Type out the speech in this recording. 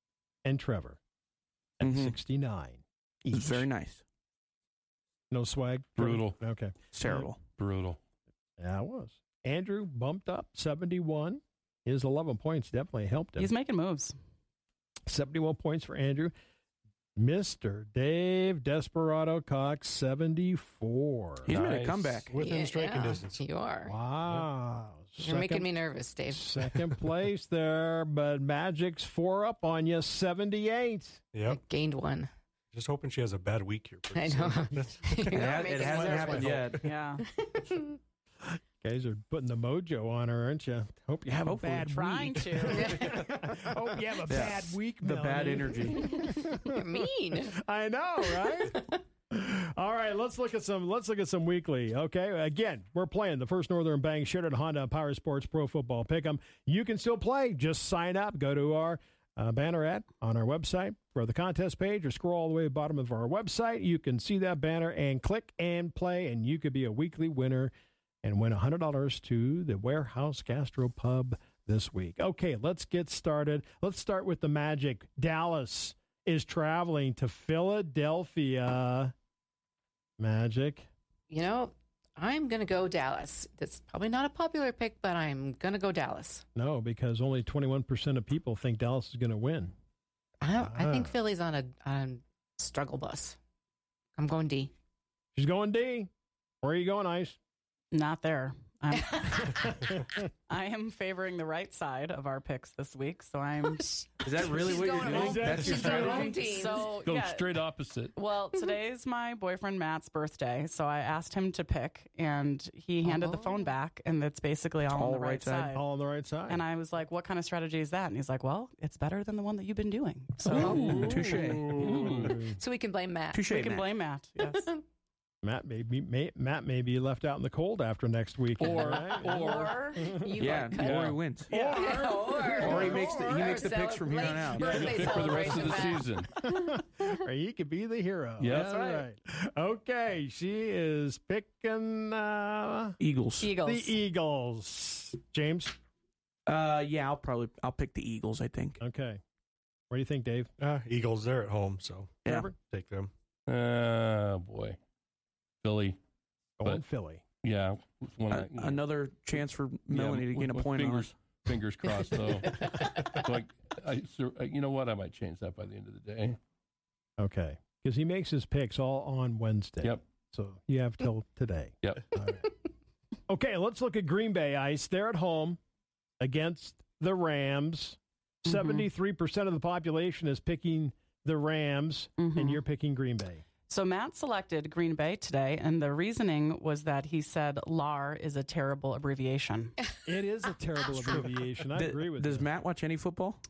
and Trevor at Mhm. 69 each. It's very nice. no swag. Brutal. Okay. It's terrible. Brutal. Yeah, it was. Andrew bumped up 71. His 11 points definitely helped him. He's making moves. 71 points for Andrew. Mr. Dave Desperado Cox, 74. He's made a Nice. comeback. Within Yeah, striking yeah, distance. You are. Wow. You're making me nervous, Dave. second place there, but Magic's four up on you, 78. I Yep. gained one. Just hoping she has a bad week here. pretty I know. soon. You're It, not ha- it making hasn't it happened yet. Yeah. Guys are putting the mojo on her, aren't you? Hope you have Hopefully. a bad Trying week. to. Hope you have a Yeah. bad week. The bad Melanie. energy. You're mean. I know, right? All right, let's look at some. Let's look at some weekly. Okay, again, we're playing the First Northern Bank Sheridan Honda Power Sports Pro Football Pick'em. You can still play. Just sign up. Go to our uh, banner ad on our website for the contest page, or scroll all the way to the bottom of our website. You can see that banner and click and play, and you could be a weekly winner and win hundred dollars to the Warehouse Gastro Pub this week. Okay, let's get started. Let's start with the Magic. Dallas is traveling to Philadelphia. Magic. You know, I'm going to go Dallas. That's probably not a popular pick, but I'm going to go Dallas. No, because only 21% of people think Dallas is going to win. I, don't I think Ah. Philly's on a on a struggle bus. I'm going D. She's going D. Where are you going, Ice? Not there. I'm, I am favoring the right side of our picks this week, so I'm Is that really She's what you're going doing? home. That's your She's going strategy? home teams. So Go yeah. straight opposite. Well, today's my boyfriend Matt's birthday, so I asked him to pick, and he handed the phone Oh. back, and it's basically all, on All the right, right side. side. All on the right side. And I was like, "What kind of strategy is that?" And he's like, "Well, it's better than the one that you've been doing." So Ooh, touche. Ooh. So we can blame Matt. Touche, we can Matt. blame Matt. Yes. Matt may be may, Matt may be left out in the cold after next week. Or- Right? Or you Yeah, are cut. or Yeah. he wins. Yeah, Or, Or he makes the- he or makes the picks from here on out. celebrate Yeah, you birthday pick for the rest of the celebration, Matt. season. or you could be the hero. Yeah. That's That's right. right. Okay, she is picking uh, Eagles. Eagles. the Eagles. James, Uh, yeah, I'll probably I'll pick the Eagles. I think. okay. What do you think, Dave? Uh, Eagles, they're at home, so Yeah. Trevor? take them. Oh, boy. Philly. Going But- Oh, Philly. Yeah. One Uh, that- another chance for Melanie to with- gain a with point on fingers, us. fingers crossed, though. like, I, sur- you know what? I might change that by the end of the day. Okay, because he makes his picks all on Wednesday. Yep. So you have till today. Yep. All right. okay, let's look at Green Bay Ice. They're at home against the Rams. Mm-hmm. Mhm. 73% percent of the population is picking the Rams, and Mhm. you're picking Green Bay. So Matt selected Green Bay today, and the reasoning was that he said "lar" is a terrible abbreviation. Y- It is a terrible abbreviation. I Th- agree with does that. Matt watch any football?